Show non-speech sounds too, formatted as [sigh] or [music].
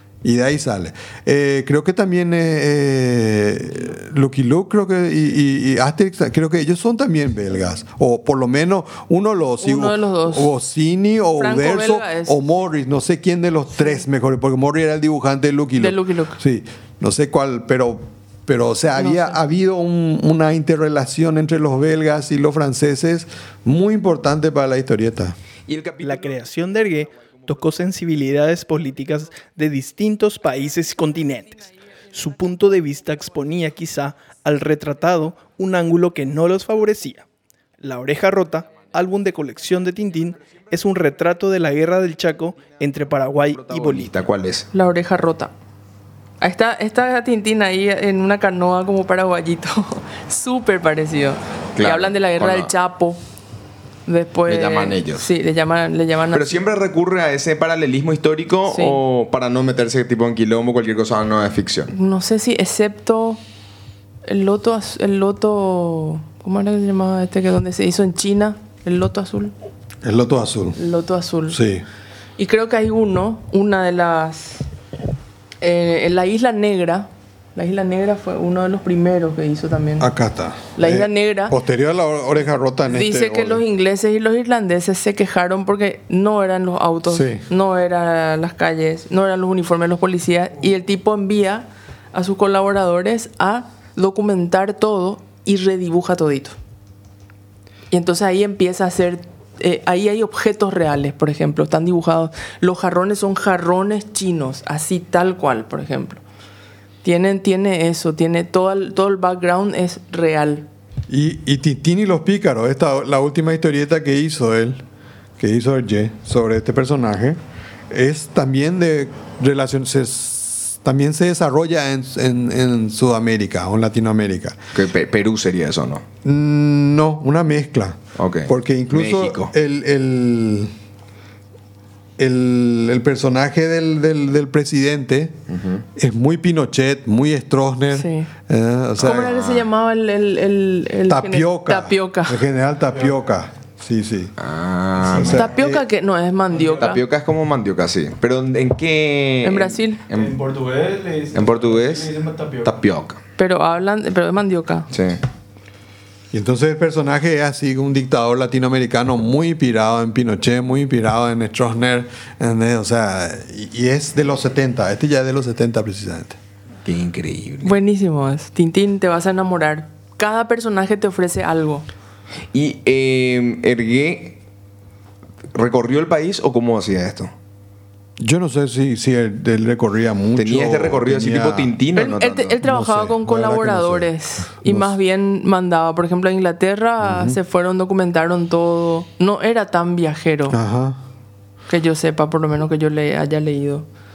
Y de ahí sale. Eh, creo que también eh, eh, Lucky Luke creo que, y, y- y Asterix, creo que ellos son también belgas. O por lo menos uno los Uno de los dos. O Cini o Franco-belga Uderzo es. o Morris. No sé quién de los tres mejores, porque Morris era el dibujante de Lucky Luke. De Lucky Luke. Sí, no sé cuál, pero, pero o sea, No había sé. ha habido un- una interrelación entre los belgas y los franceses muy importante para la historieta. Y el capítulo... La creación de Hergé tocó sensibilidades políticas de distintos países y continentes. Su punto de vista exponía quizá al retratado un ángulo que no los favorecía. La oreja rota, álbum de colección de Tintín, es un retrato de la guerra del Chaco entre Paraguay y Bolivia. protagonista, ¿Cuál es? La oreja rota. Ahí está, está Tintín ahí en una canoa como paraguayito. [laughs] Súper parecido. Claro, y hablan de la guerra con del la- Chapo. Después. Le llaman ellos. Sí, le llaman, le llaman Pero así. siempre recurre a ese paralelismo histórico Sí. o para no meterse tipo en quilombo, cualquier cosa no es ficción. No sé si, excepto el loto. az- El loto ¿Cómo era que se llamaba este? Que donde se hizo en China. El loto azul. El Loto Azul. El loto azul. Sí. Y creo que hay uno, una de las. eh, en la Isla Negra. La Isla Negra fue uno de los primeros que hizo también. Acá está. La Isla Negra. Eh, Posterior a la o- oreja rota en Dice este que orden. los ingleses y los irlandeses se quejaron porque no eran los autos, Sí. no eran las calles, no eran los uniformes de los policías. Y el tipo envía a sus colaboradores a documentar todo y redibuja todito. Y entonces ahí empieza a ser... eh, ahí hay objetos reales, por ejemplo, están dibujados. Los jarrones son jarrones chinos, así tal cual, por ejemplo. Tienen, tiene eso, tiene todo el, todo el background es real. Y, y Tintín y los pícaros, esta la última historieta que hizo él, que hizo Hergé sobre este personaje, es también de relación, se- también se desarrolla en, en- en Sudamérica o en Latinoamérica. Que Pe- Perú sería eso, ¿no? Mm, No, una mezcla. Ok. Porque incluso México. el, el, el- el personaje del, del- del presidente es muy Pinochet, muy Stroessner. Sí. eh, o sea- ¿Cómo era que se llamaba el, el, el, el Tapioca. gene- Tapioca. El general Tapioca. Sí, sí. Ah, O sea, Tapioca eh, que no es mandioca. tapioca es como mandioca, sí. Pero ¿en- ¿en qué? En Brasil. En, portugués le dicen, en portugués. Tapioca. Pero hablan, pero es mandioca. Sí. Y entonces el personaje es así, un dictador latinoamericano muy inspirado en Pinochet, muy inspirado en Stroessner, ¿entendés? o sea, y, y es de los 70, este ya es de los 70 precisamente. Qué increíble. Buenísimo es. Tintín, te vas a enamorar. Cada personaje te ofrece algo. ¿Y eh, Hergé recorrió el país o cómo hacía esto? Yo no sé si, si él, él recorría mucho. ¿Tenía este recorrido así tenía- tipo Tintín o Él, no? él te- tanto? él trabajaba sé, con la verdad que no sé. colaboradores y No más sé. bien mandaba. Por ejemplo, a Inglaterra se fueron, documentaron todo. No era tan viajero Ajá. que yo sepa, por lo menos que yo le haya leído.